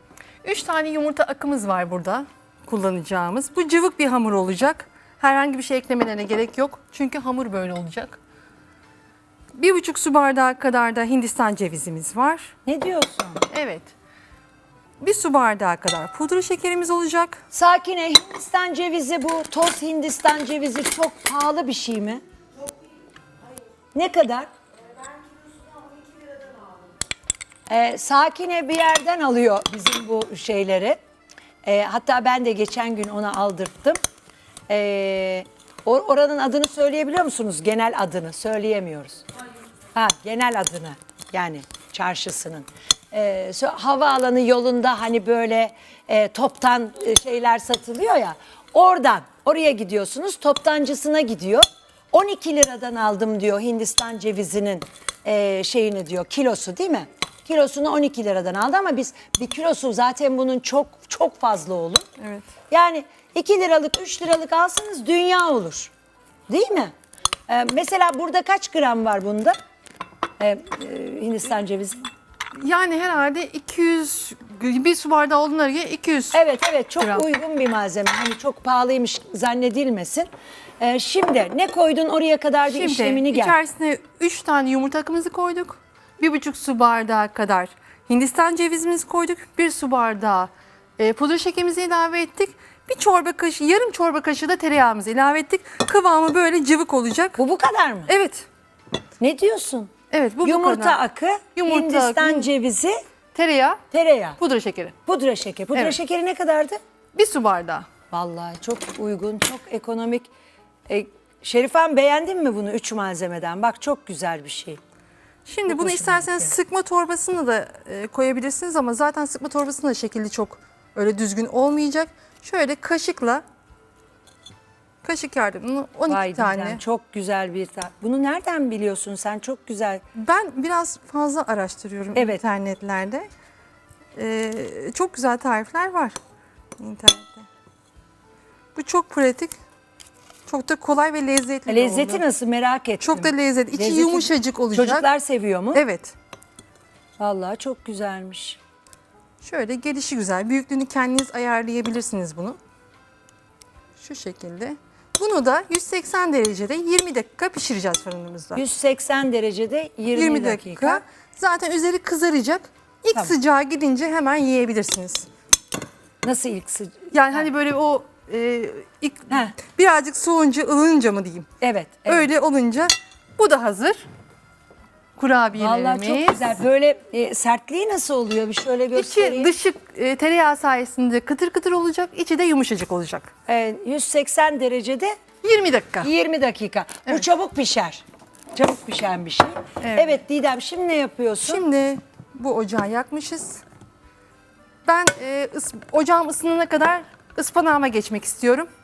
3 tane yumurta akımız var burada kullanacağımız. Bu cıvık bir hamur olacak. Herhangi bir şey eklemelerine gerek yok. Çünkü hamur böyle olacak. Bir buçuk su bardağı kadar da Hindistan cevizimiz var. Ne diyorsun? Evet. Bir su bardağı kadar pudra şekerimiz olacak. Sakine Hindistan cevizi bu toz Hindistan cevizi çok pahalı bir şey mi? Ne kadar? Ee, Sakine bir yerden alıyor bizim bu şeyleri. Ee, hatta ben de geçen gün ona aldırttım. Ee, or- oranın adını söyleyebiliyor musunuz? Genel adını söyleyemiyoruz. Ha, genel adını yani çarşısının. Şu havaalanı yolunda hani böyle e, toptan e, şeyler satılıyor ya. Oradan oraya gidiyorsunuz toptancısına gidiyor. 12 liradan aldım diyor Hindistan cevizinin e, şeyini diyor kilosu değil mi? Kilosunu 12 liradan aldı ama biz bir kilosu zaten bunun çok çok fazla olur. Evet. Yani 2 liralık 3 liralık alsanız dünya olur. Değil mi? Ee, mesela burada kaç gram var bunda? Ee, e, Hindistan cevizi. Yani herhalde 200 bir su bardağı olduğuna göre 200. Evet evet çok Gram. uygun bir malzeme. Hani çok pahalıymış zannedilmesin. Ee, şimdi ne koydun oraya kadar bir Şimdi işlemini gel. içerisine 3 tane yumurta akımızı koyduk. 1,5 su bardağı kadar Hindistan cevizimizi koyduk. 1 su bardağı e, pudra şekerimizi ilave ettik. Bir çorba kaşığı, yarım çorba kaşığı da tereyağımızı ilave ettik. Kıvamı böyle cıvık olacak. Bu bu kadar mı? Evet. Ne diyorsun? Evet bu bu Yumurta kadar. akı, Yumurta Hindistan akı. cevizi, Tereyağı, tereyağı, pudra şekeri. pudra şekeri. Pudra Evet. şekeri ne kadardı? Bir su bardağı. Vallahi çok uygun, çok ekonomik. E, Şerifem beğendin mi bunu üç malzemeden? Bak çok güzel bir şey. Şimdi Çok bunu isterseniz gitti. sıkma torbasını da e, koyabilirsiniz ama zaten sıkma torbasının da şekli çok öyle düzgün olmayacak. Şöyle kaşıkla kaşık yardımıyla 12 Vay tane. Didem, çok güzel bir ta- Bunu nereden biliyorsun sen? Çok güzel. Ben biraz fazla araştırıyorum Evet. internetlerde. Ee, çok güzel tarifler var internette. Bu çok pratik. Çok da kolay ve lezzetli Lezzeti oldu. nasıl merak ettim. Çok da lezzetli. İçi Lezzeti- yumuşacık olacak. Çocuklar seviyor mu? Evet. Vallahi çok güzelmiş. Şöyle gelişi güzel. Büyüklüğünü kendiniz ayarlayabilirsiniz bunu. Şu şekilde. Bunu da 180 derecede 20 dakika pişireceğiz fırınımızda. 180 derecede 20, 20 dakika. dakika. Zaten üzeri kızaracak. İlk Tamam. sıcağı gidince hemen yiyebilirsiniz. Nasıl ilk sı- Yani hani böyle o e, ilk Heh. birazcık soğunca ılınca mı diyeyim. Evet. evet. Öyle olunca bu da hazır. Kurabiyelerimiz. Vallahi çok güzel. Böyle e, sertliği nasıl oluyor? Bir şöyle göstereyim. İçi dışı e, tereyağı sayesinde kıtır kıtır olacak, içi de yumuşacık olacak. E, 180 derecede 20 dakika. 20 dakika. Bu çabuk pişer. Çabuk pişen bir şey. Evet. Evet. Didem şimdi ne yapıyorsun? Şimdi bu ocağı yakmışız. Ben e, ıs- ocağım ısınana kadar ıspanağıma geçmek istiyorum.